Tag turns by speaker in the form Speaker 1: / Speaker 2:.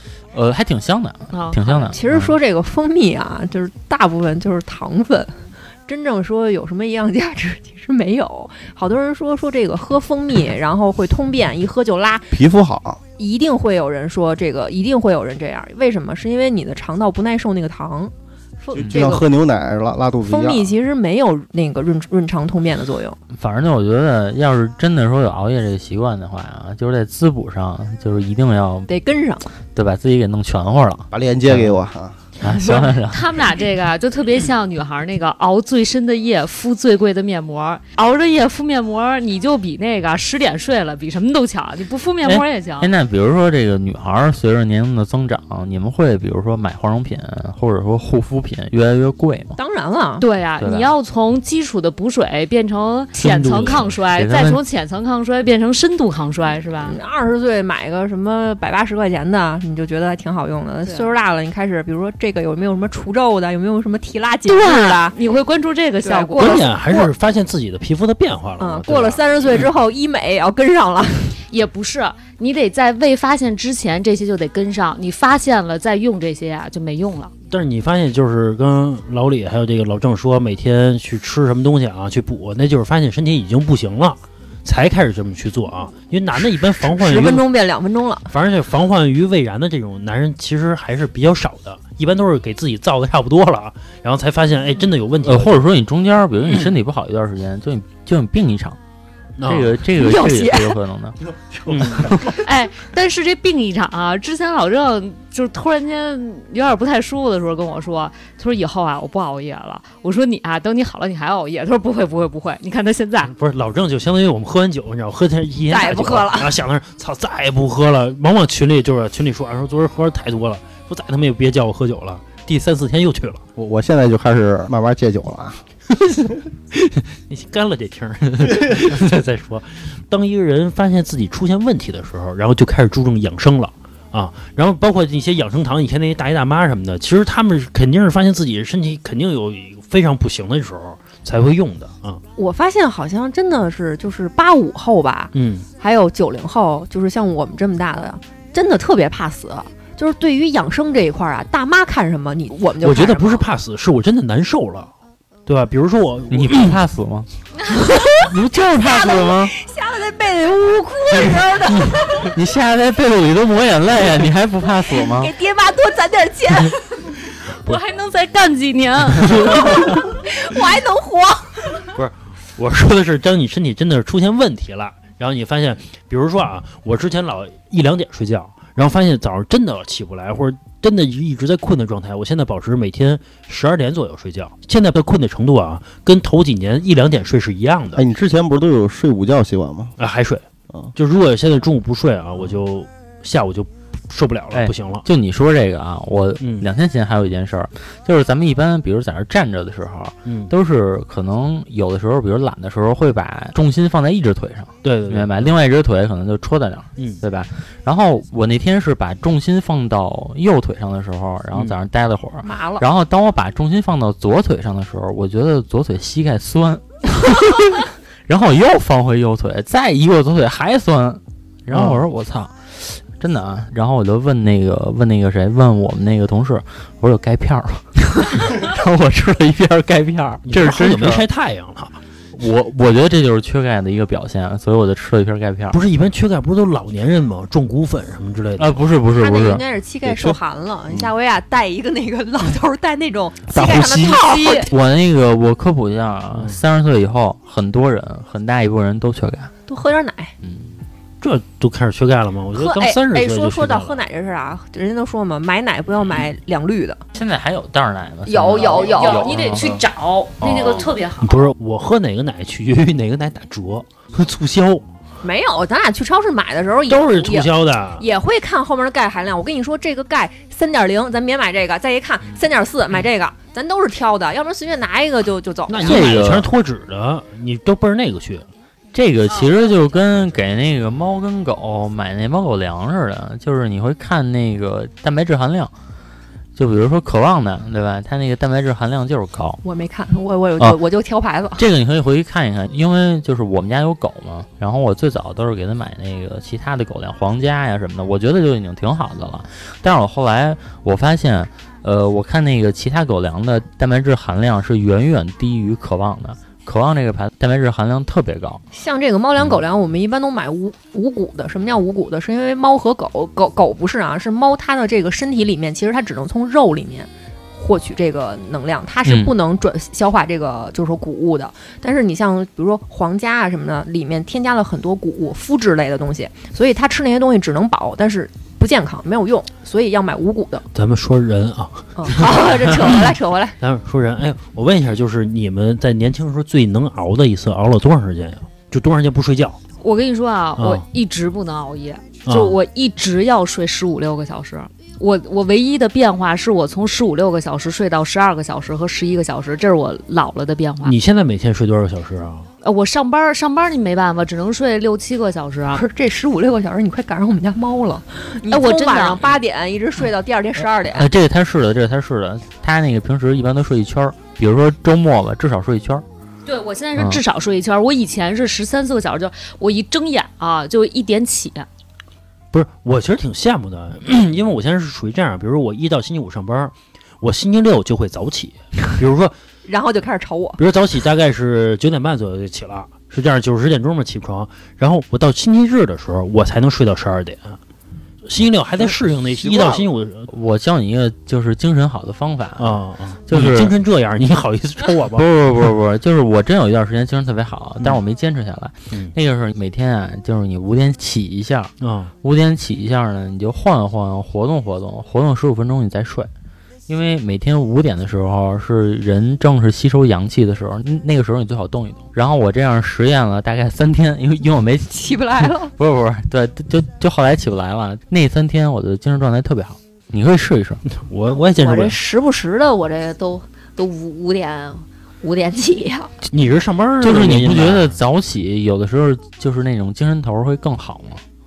Speaker 1: 呃，还挺香的，
Speaker 2: 啊。
Speaker 1: 挺香的。嗯
Speaker 3: 其实说这个蜂蜜啊，就是大部分就是糖分，真正说有什么营养价值，其实没有。好多人说说这个喝蜂蜜，然后会通便，一喝就拉，
Speaker 4: 皮肤好，
Speaker 3: 一定会有人说这个，一定会有人这样。为什么？是因为你的肠道不耐受那个糖。蜂
Speaker 2: 嗯
Speaker 4: 就就
Speaker 3: 这
Speaker 4: 像
Speaker 3: 个
Speaker 4: 喝牛奶拉拉肚子一
Speaker 3: 蜂蜜
Speaker 4: 样。
Speaker 3: 其实没有那个润润肠通便的作用。
Speaker 1: 嗯反正呢，我觉得要是真的说有熬夜这个习惯的话啊，就是在滋补上，就是一定要
Speaker 3: 得跟上，
Speaker 1: 对把自己给弄全乎了
Speaker 4: 把链接给我啊！
Speaker 1: 啊。行行行，
Speaker 2: 他们俩这个啊就特别像女孩儿那个熬最深的夜敷最贵的面膜，熬着夜敷面膜，你就比那个十点睡了比什么都强，你不敷面膜也行
Speaker 1: 哎，。那比如说这个女孩儿随着年龄的增长，你们会比如说买化妆品或者说护肤品越来越贵吗？
Speaker 3: 当然了，
Speaker 2: 对呀、
Speaker 1: 对吧
Speaker 2: 你要从基础的补水变成浅层抗衰，
Speaker 1: 深度的给他
Speaker 2: 再
Speaker 1: 们
Speaker 2: 从浅层抗衰变成深度抗衰，是吧？
Speaker 3: 二十岁买个什么百八十块钱的，你就觉得还挺好用的。
Speaker 2: 对啊
Speaker 3: 岁数大了，你开始比如说这个有没有什么除皱的，有没有什么提拉紧致的
Speaker 2: 对，，啊你会关注这个效果
Speaker 3: 对。
Speaker 5: 关键还是发现自己的皮肤的变化了
Speaker 3: 嗯
Speaker 5: 嘛。，对
Speaker 3: 过了
Speaker 5: 吧
Speaker 3: 三十岁之后，医美也要跟上 了。
Speaker 2: 也不是，你得在未发现之前，这些就得跟上。你发现了再用这些啊，就没用了。
Speaker 5: 但是你发现，就是跟老李还有这个老郑说，每天去吃什么东西啊，去补，那就是发现身体已经不行了，才开始这么去做啊。因为男的一般防患于
Speaker 3: 十分钟变两分钟了，
Speaker 5: 反正这防患于未然的这种男人其实还是比较少的，一般都是给自己造的差不多了啊，然后才发现哎真的有问题了。
Speaker 1: 呃，或者说你中间儿，比如你身体不好一段时间，就你就你病一场，
Speaker 5: 啊
Speaker 1: 这个这个
Speaker 3: 要
Speaker 1: 这个
Speaker 3: 血
Speaker 1: 也是有可能的。
Speaker 2: 哎，但是这病一场啊，之前老郑就是突然间有点不太舒服的时候跟我说，他说以后啊我不熬夜了。我说你啊，等你好了你还熬夜。他说不会不会不会，你看他 现在
Speaker 5: 不是老郑，就相当于我们喝完酒，你知道，喝天一天
Speaker 3: 再也不喝 了
Speaker 5: 然后想的是操，再也不喝了。往往群里就是群里说，啊说昨儿喝的太多了，说再他妈也别叫我喝酒了。第三四天又去了，
Speaker 4: 我我现在就开始慢慢戒酒了啊！
Speaker 5: 你干了这听儿， 再再说。当一个人发现自己出现问题的时候，然后就开始注重养生了。啊，然后包括一些养生堂，以前那些大爷大妈什么的，其实他们是肯定是发现自己身体肯定有非常不行的时候才会用的啊，
Speaker 3: 我发现好像真的是就是八五后吧，
Speaker 5: 嗯，
Speaker 3: 还有九零后，就是像我们这么大的，真的特别怕死。就是对于养生这一块儿啊，大妈看什么你我们就
Speaker 5: 我觉
Speaker 3: 看
Speaker 5: 得
Speaker 3: 什
Speaker 5: 不是
Speaker 3: 么
Speaker 5: 怕死，是我真的难受了，对吧？比如说我，
Speaker 1: 你
Speaker 5: 我
Speaker 1: 不怕死吗？你不就是怕死吗？
Speaker 3: 吓得在被子里呜呜哭里 边儿的，
Speaker 1: 你吓得在被子里都抹眼泪啊，你还不怕死吗
Speaker 3: 给？爹妈多攒点钱，
Speaker 2: 我还能再干几年。
Speaker 3: 我还能活。
Speaker 5: 我说的是，当你身体真的是出现问题了，然后你发现，比如说啊，我之前老一两点睡觉，然后发现早上真的起不来，或者真的一直在困的状态。我现在保持每天十二点左右睡觉，现在的困的程度啊，跟头几年一两点睡是一样的
Speaker 4: 哎，，你之前不是都有睡午觉习惯吗？
Speaker 5: 啊，还睡
Speaker 4: 嗯。
Speaker 5: 就如果现在中午不睡啊，我就下午就受不了了，
Speaker 1: 哎
Speaker 5: 不行了。
Speaker 1: 就你说这个啊，我
Speaker 5: 嗯
Speaker 1: 两天前还有一件事儿，就是咱们一般比如在那儿站着的时候，啊
Speaker 5: 嗯，
Speaker 1: 都是可能有的时候，比如懒的时候，会把重心放在一只腿上，
Speaker 5: 对对
Speaker 1: 明
Speaker 5: 对，
Speaker 1: 白？另外一只腿可能就戳在那儿。
Speaker 5: 嗯，
Speaker 1: 对吧？然后我那天是把重心放到右腿上的时候，然后早上待了会儿，
Speaker 3: 麻了，
Speaker 1: 然后当我把重心放到左腿上的时候，我觉得左腿膝盖酸， 然后我又放回右腿，再一个左腿还酸，然后我说我操，真的啊！然后我就问那个问那个谁，问我们那个同事，我说有钙片儿吗？ 然后我吃了一片儿钙片儿，这是啊
Speaker 5: 好久
Speaker 1: 真
Speaker 5: 没
Speaker 1: 事儿
Speaker 5: 晒太阳了。
Speaker 1: 我我觉得这就是缺钙的一个表现，所以我就吃了一片儿钙片儿。
Speaker 5: 不是一般缺钙不是都老年人吗？中骨粉什么之类的
Speaker 1: 啊，不是不是
Speaker 3: 他
Speaker 1: 不
Speaker 3: 那
Speaker 1: 是
Speaker 3: 应，该是膝盖受寒了。
Speaker 5: 嗯
Speaker 3: 你夏维亚戴一个那个老头儿戴那种膝
Speaker 1: 大
Speaker 3: 盖
Speaker 1: 护
Speaker 3: 上的
Speaker 1: 膝
Speaker 3: 套儿，
Speaker 1: 我那个我科普一下啊，
Speaker 5: 嗯
Speaker 1: 三十岁以后，很多人很大一部分人都缺钙。
Speaker 3: 多喝点奶。
Speaker 1: 嗯，
Speaker 5: 这都开始缺钙了吗？我觉得
Speaker 3: 喝
Speaker 5: 刚
Speaker 3: 哎
Speaker 5: 三十
Speaker 3: 哎，
Speaker 5: 岁
Speaker 3: 说
Speaker 5: 就
Speaker 3: 说
Speaker 5: 缺钙
Speaker 3: 到
Speaker 5: 了嗯
Speaker 3: 喝。奶这事儿啊，人家都说嘛，买奶不要买两绿的，
Speaker 1: 现在还有袋儿奶吗？
Speaker 6: 有
Speaker 1: 现在嗯
Speaker 6: 有有
Speaker 2: 你得去找，那那个特别好。
Speaker 5: 不是我喝哪个奶取决于哪个奶打 折，促销
Speaker 3: 没有，咱俩去超市买的时候也
Speaker 5: 都是促
Speaker 3: 也
Speaker 5: 销的。
Speaker 3: 也会看后面的钙含量。我跟你说，这个钙三点零，咱别买这个；再一
Speaker 5: 嗯
Speaker 3: 看三点四，买这个。咱都是挑的，要不然随便拿一个就就走。
Speaker 5: 那你
Speaker 1: 这
Speaker 5: 买的
Speaker 1: 个
Speaker 5: 全是脱脂的，你都奔着那个去。
Speaker 1: 这个其实就跟给那个猫跟狗买那猫狗粮似的，就是你会看那个蛋白质含量，就比如说渴望的，对吧？它那个蛋白质含量就是高。
Speaker 3: 我没看，我我我、
Speaker 1: 啊
Speaker 3: 我就挑牌子。
Speaker 1: 这个你可以回去看一看，因为就是我们家有狗嘛，然后我最早都是给它买那个其他的狗粮，皇家呀什么的，我觉得就已经挺好的了。但是我后来我发现，呃，我看那个其他狗粮的蛋白质含量是远远低于渴望的，渴望这个牌蛋白质含量特别高。
Speaker 3: 像这个猫粮、狗粮，我们一般都买无无骨的。什么叫无骨的？是因为猫和狗，狗狗不是啊，是猫它的这个身体里面，其实它只能从肉里面获取这个能量，它是
Speaker 1: 嗯
Speaker 3: 不能转消化这个就是说谷物的。但是你像比如说皇家啊什么的，里面添加了很多谷物、麸质类的东西，所以它吃那些东西只能饱，但是不健康，没有用，所以要买无骨的。
Speaker 5: 咱们说人啊，
Speaker 3: 嗯， 好，这扯回来，扯回来。
Speaker 5: 咱们说人。哎，我问一下，就是你们在年轻时候最能熬的一次，熬了多长时间呀？就多长时间不睡觉？
Speaker 2: 我跟你说啊，
Speaker 5: 嗯
Speaker 2: 我一直不能熬夜，
Speaker 5: 啊
Speaker 2: 就我一直要睡十五六个小时。我我唯一的变化是我从十五六个小时睡到十二个小时和十一个小时，这是我老了的变化。
Speaker 5: 你现在每天睡多少个小时啊？
Speaker 2: 呃，我上班上班你没办法，只能睡六七个小时啊。
Speaker 3: 不是这十五六个小时，你快赶上我们家猫了。你
Speaker 2: 哎我
Speaker 3: 从
Speaker 2: 真的
Speaker 3: 晚上八点一直睡到第二天十二点。
Speaker 1: 呃，这个他是的，这个他是的，他那个平时一般都睡一圈儿，比如说周末吧，至少睡一圈儿。
Speaker 2: 对，我现在
Speaker 1: 嗯
Speaker 2: 是至少睡一圈儿，我以前是十三四个小时，就我一睁眼啊就一点起。
Speaker 5: 不是，我其实挺羡慕的， 因为我现在是属于这样，比如说我一到星期五上班，我星期六就会早起，比如说，
Speaker 3: 然后就开始吵我。
Speaker 5: 比如早起大概是九点半左右就起了，是这样，九十点钟嘛起床，然后我到星期日的时候，我才能睡到十二点，星期六还在适应那
Speaker 4: 习
Speaker 5: 一
Speaker 4: 惯了
Speaker 5: 到星期五的时候
Speaker 1: 我教你一个就是精神好的方法，
Speaker 5: 啊，啊
Speaker 1: 就是
Speaker 5: 你精神这样，你好意思抽我
Speaker 1: 不
Speaker 5: 吗？
Speaker 1: 不不不不，就是我真有一段时间精神特别好，但是我没坚持下来。
Speaker 5: 嗯
Speaker 1: 那就是每天啊，就是你五点起一下，
Speaker 5: 啊，
Speaker 1: 五点起一下呢，你就晃悠晃悠，活动活动，活动十五分钟你再睡。因为每天五点的时候是人正是吸收阳气的时候，嗯那个时候你最好动一动。然后我这样实验了大概三天，因为因为我没
Speaker 3: 起不来 了，
Speaker 1: 不是不是，对，就就后来起不来了。那三天我的精神状态特别好，你可以试一试。
Speaker 5: 我我也坚持
Speaker 6: 我
Speaker 5: 不
Speaker 6: 这
Speaker 5: 了。
Speaker 6: 时不时的，我这都都五五点五点起呀、
Speaker 2: 啊
Speaker 5: 你是上班儿
Speaker 1: 就是
Speaker 5: 原
Speaker 1: 你
Speaker 5: 因
Speaker 1: 不觉
Speaker 5: 吧
Speaker 1: 得早起有的时候就是那种精神头儿会更好吗？